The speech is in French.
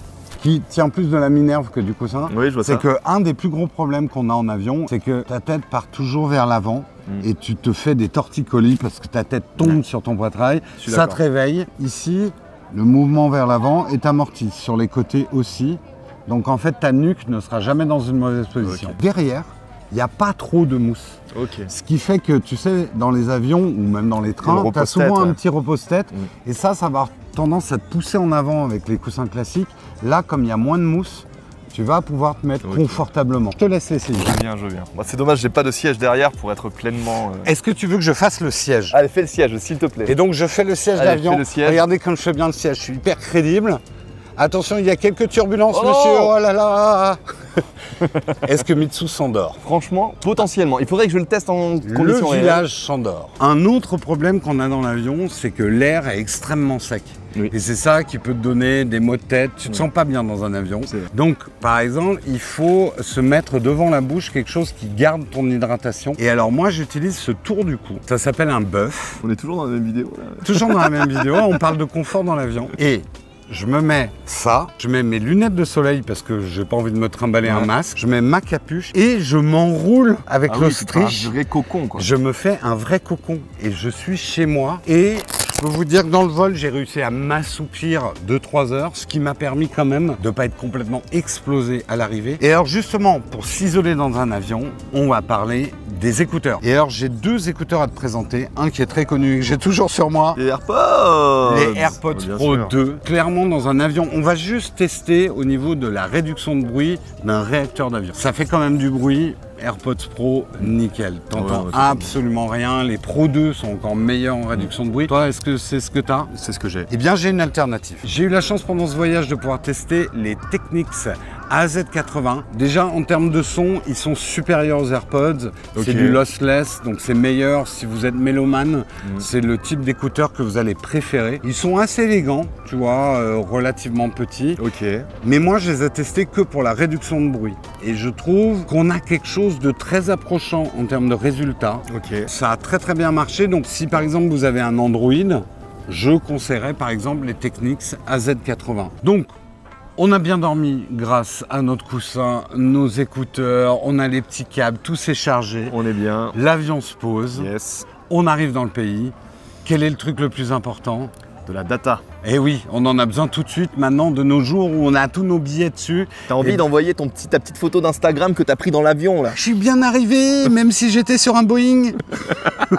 qui tient plus de la minerve que du coussin, Oui, c'est que un des plus gros problèmes qu'on a en avion, c'est que ta tête part toujours vers l'avant Mm. et tu te fais des torticolis parce que ta tête tombe sur ton poitrail. Ça te réveille. Ici, le mouvement vers l'avant est amorti. Sur les côtés aussi. Donc en fait, ta nuque ne sera jamais dans une mauvaise position. Derrière, il n'y a pas trop de mousse. Ce qui fait que, tu sais, dans les avions ou même dans les trains, le tu as souvent un petit repose-tête. Mm. Et ça, ça va avoir tendance à te pousser en avant avec les coussins classiques. Là, comme il y a moins de mousse, tu vas pouvoir te mettre confortablement. Je te laisse essayer. Je viens, je viens. Bah, c'est dommage, j'ai pas de siège derrière pour être pleinement. euh, Est-ce que tu veux que je fasse le siège? Allez, fais le siège, s'il te plaît. Et donc, je fais le siège d'avion. Regardez comme je fais bien le siège. Je suis hyper crédible. Attention, il y a quelques turbulences, Oh monsieur. Oh là là Est-ce que Mitsu s'endort Franchement, potentiellement. Il faudrait que je le teste en Le conditions réelles. village s'endort. Un autre problème qu'on a dans l'avion, c'est que l'air est extrêmement sec. Oui. Et c'est ça qui peut te donner des maux de tête. Tu te sens pas bien dans un avion. Donc, par exemple, il faut se mettre devant la bouche quelque chose qui garde ton hydratation. Et alors, moi, j'utilise ce tour du cou. Ça s'appelle un bœuf. On est toujours dans la même vidéo là. Toujours dans la même vidéo, on parle de confort dans l'avion. Et je me mets ça, je mets mes lunettes de soleil parce que j'ai pas envie de me trimballer un masque, je mets ma capuche et je m'enroule avec Ah oui, l'ostrich. un vrai cocon quoi. Je me fais un vrai cocon et je suis chez moi. Et je peux vous dire que dans le vol, j'ai réussi à m'assoupir 2-3 heures, ce qui m'a permis quand même de ne pas être complètement explosé à l'arrivée. Et alors justement, pour s'isoler dans un avion, on va parler des écouteurs. Et alors j'ai deux écouteurs à te présenter, un qui est très connu que j'ai toujours sur moi. Les AirPods Les AirPods Pro sûr. 2, clairement dans un avion, on va juste tester au niveau de la réduction de bruit d'un réacteur d'avion. Ça fait quand même du bruit. AirPods Pro, nickel. T'entends Ouais, ouais, c'est absolument rien. Les Pro 2 sont encore meilleurs en réduction de bruit. Toi, est-ce que c'est ce que tu as C'est ce que j'ai. Eh bien, j'ai une alternative. J'ai eu la chance pendant ce voyage de pouvoir tester les Technics AZ80. Déjà, en termes de son, ils sont supérieurs aux AirPods. C'est du lossless, donc c'est meilleur si vous êtes mélomane. Mm. C'est le type d'écouteur que vous allez préférer. Ils sont assez élégants, tu vois, euh, relativement petits. Ok. Mais moi, je les ai testés que pour la réduction de bruit. Et je trouve qu'on a quelque chose de très approchant en termes de résultats. Ok. Ça a très très bien marché. Donc si par exemple vous avez un Android, je conseillerais par exemple les Technics AZ80. Donc on a bien dormi grâce à notre coussin, nos écouteurs, on a les petits câbles, tout s'est chargé. On est bien. L'avion se pose, Yes. on arrive dans le pays. Quel est le truc le plus important? De la data. Eh oui, on en a besoin tout de suite maintenant de nos jours où on a tous nos billets dessus. T'as envie Et- d'envoyer ton petit, ta petite photo d'Instagram que t'as pris dans l'avion là? Je suis bien arrivé, même si j'étais sur un Boeing.